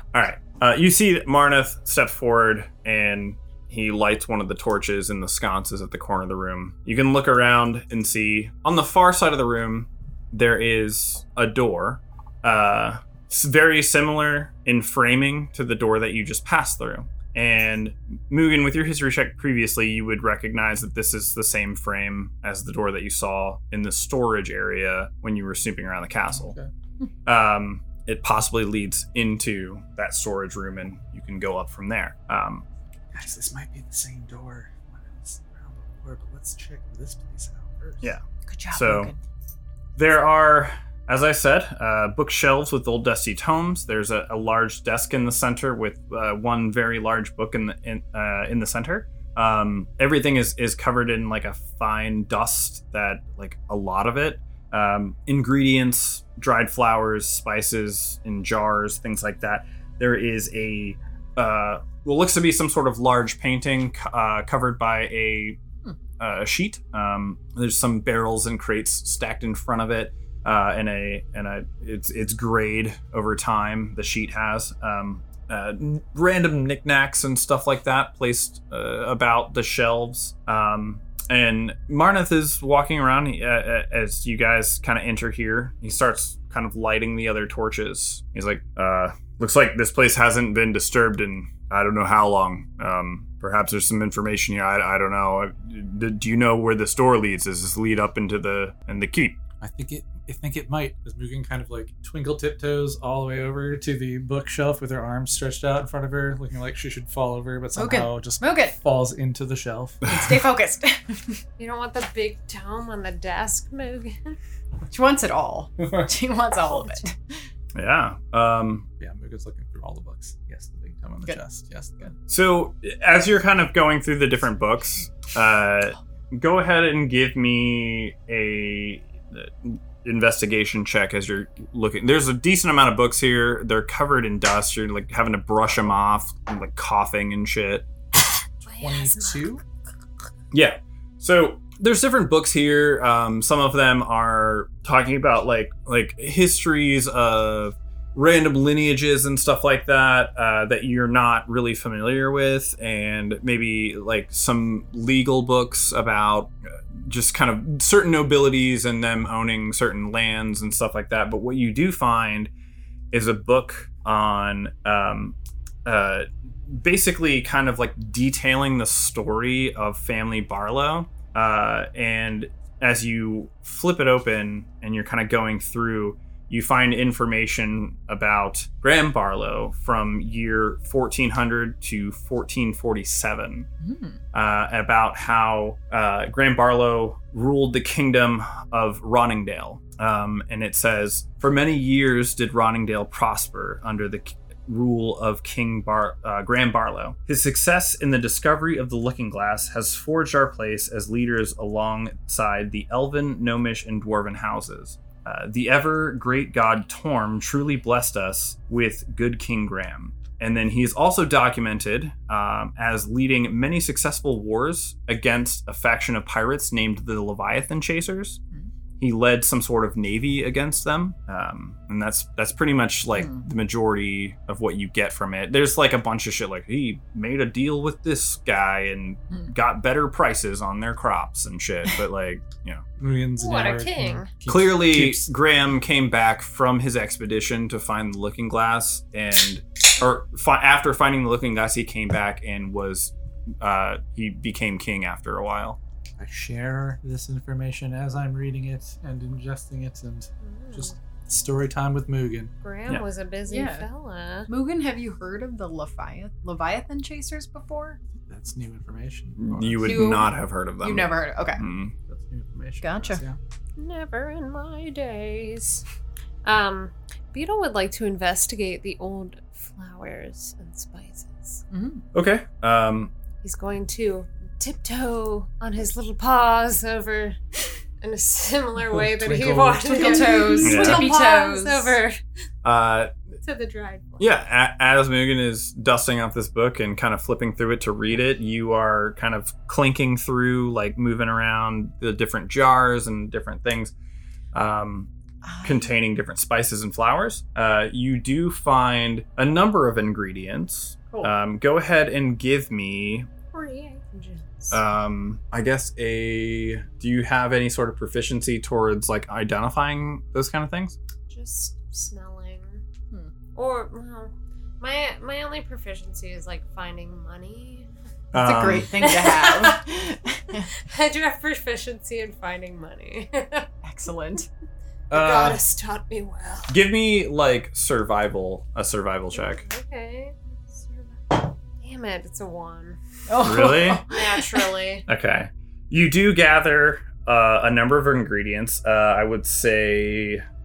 All right. Uh, you see that Marneth step forward and he lights one of the torches in the sconces at the corner of the room. You can look around and see on the far side of the room, there is a door, uh, s- very similar in framing to the door that you just passed through. And Mugen, with your history check previously, you would recognize that this is the same frame as the door that you saw in the storage area when you were snooping around the castle. Um, it possibly leads into that storage room, and you can go up from there. Um, Guys, this might be the same door as the round before, but let's check this place out first. Yeah. Good job. So- Logan. There are, as I said, uh, bookshelves with old dusty tomes. There's a, a large desk in the center with uh, one very large book in the in, uh, in the center. Um, everything is is covered in like a fine dust that like a lot of it. Um, ingredients, dried flowers, spices in jars, things like that. There is a uh, what looks to be some sort of large painting co- uh, covered by a uh, a sheet. Um, there's some barrels and crates stacked in front of it, uh, and a and a it's it's grayed over time. The sheet has um, uh, n- random knickknacks and stuff like that placed uh, about the shelves. Um, and Marneth is walking around he- uh, uh, as you guys kind of enter here. He starts kind of lighting the other torches. He's like, uh, "Looks like this place hasn't been disturbed in I don't know how long. Um, perhaps there's some information here. I, I don't know. D- Do you know where the store leads? Does this lead up into the and the keep? I think it. I think it might. As Mugen kind of like twinkle tiptoes all the way over to the bookshelf with her arms stretched out in front of her, looking like she should fall over, but Mugen. somehow just Mugen. falls into the shelf. Stay focused. You don't want the big tome on the desk, Mugen. she wants it all. yeah, She wants all of it. Yeah. Um, Mugen's looking through all the books. Yes, the big thumb on the Good. chest. Yes, good. so as you're kind of going through the different books, uh, go ahead and give me a uh, investigation check as you're looking. There's a decent amount of books here. They're covered in dust. You're like having to brush them off, and, like coughing and shit. Twenty-two. Yeah. So there's different books here. Um, some of them are talking about like like histories of random lineages and stuff like that uh, that you're not really familiar with, and maybe like some legal books about uh, just kind of certain nobilities and them owning certain lands and stuff like that. But what you do find is a book on um, uh, basically kind of like detailing the story of family Barlow. Uh, and as you flip it open and you're kind of going through, you find information about Graham Barlow from year 1400 to 1447 Mm. uh, about how uh, Graham Barlow ruled the kingdom of Roningdale. Um, and it says, For many years did Roningdale prosper under the k- rule of King Bar- uh, Graham Barlow. His success in the discovery of the looking glass has forged our place as leaders alongside the elven, gnomish, and dwarven houses. Uh, the ever great god Torm truly blessed us with good King Graham. And then he is also documented um, as leading many successful wars against a faction of pirates named the Leviathan Chasers. Mm-hmm. He led some sort of navy against them, um, and that's that's pretty much like Hmm. the majority of what you get from it. There's like a bunch of shit like he made a deal with this guy and Hmm. got better prices on their crops and shit. But like you know, Mugen's an What a hour- king. keeps- clearly keeps- graham came back from his expedition to find the looking glass and or fi- after finding the looking glass he came back and was uh he became king after a while I share this information as I'm reading it and ingesting it, and just story time with Mugen. Graham Yeah. was a busy Yeah. fella. Mugen, have you heard of the Leviath- Leviathan chasers before? That's new information. you would You- not have heard of them You've never heard of Okay. Mm. That's new information. Gotcha. Yeah. Never in my days. Um, Beetle would like to investigate the old flowers and spices. Mm. okay um He's going to tiptoe on his little paws over in a similar way that he Twinkle- walked Twinkle toes, Yeah. tippy tippy toes toes. over uh to the dried one. yeah a- as mugen is dusting off this book and kind of flipping through it to read it you are kind of clinking through like moving around the different jars and different things um containing different spices and flowers. Uh, you do find a number of ingredients. Cool. Um, go ahead and give me, Reagents. um, I guess, a. Do you have any sort of proficiency towards like identifying those kind of things? just smelling. Hmm. Or well, my my only proficiency is like finding money. It's a Um, great thing to have. I do have proficiency in finding money. Excellent. The Uh, goddess taught me well. give me like survival, a survival check. Okay. Damn it, it's a one. Oh. Really? Naturally. Okay. You do gather uh, a number of ingredients. Uh, I would say